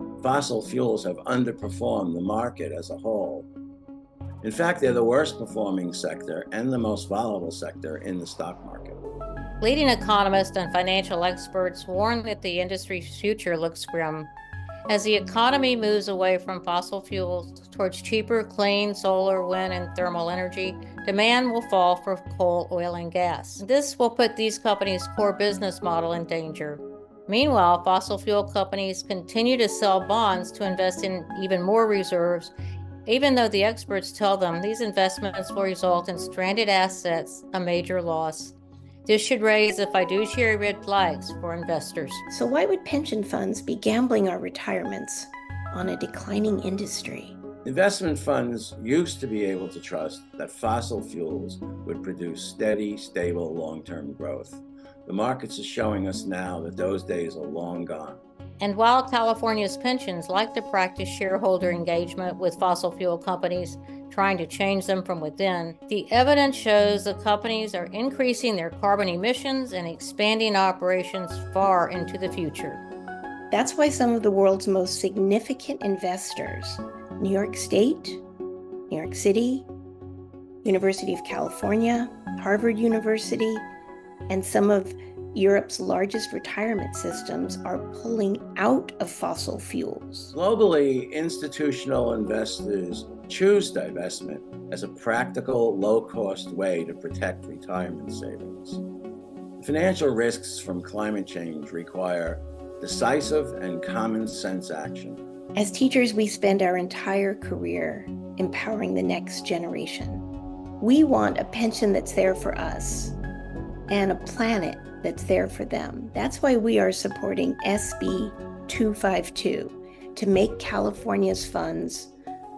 fossil fuels have underperformed the market as a whole. In fact, they're the worst performing sector and the most volatile sector in the stock market. Leading economists and financial experts warn that the industry's future looks grim. As the economy moves away from fossil fuels towards cheaper, clean solar, wind, and thermal energy, demand will fall for coal, oil, and gas. This will put these companies' core business model in danger. Meanwhile, fossil fuel companies continue to sell bonds to invest in even more reserves, even though the experts tell them these investments will result in stranded assets, a major loss. This should raise the fiduciary red flags for investors. So, why would pension funds be gambling our retirements on a declining industry? Investment funds used to be able to trust that fossil fuels would produce steady, stable, long term growth. The markets are showing us now that those days are long gone. And while California's pensions like to practice shareholder engagement with fossil fuel companies, trying to change them from within, the evidence shows the companies are increasing their carbon emissions and expanding operations far into the future. That's why some of the world's most significant investors, New York State, New York City, University of California, Harvard University, and some of Europe's largest retirement systems are pulling out of fossil fuels. Globally, institutional investors choose divestment as a practical, low cost way to protect retirement savings. Financial risks from climate change require decisive and common sense action. As teachers, we spend our entire career empowering the next generation. We want a pension that's there for us and a planet that's there for them. That's why we are supporting SB 252 to make California's funds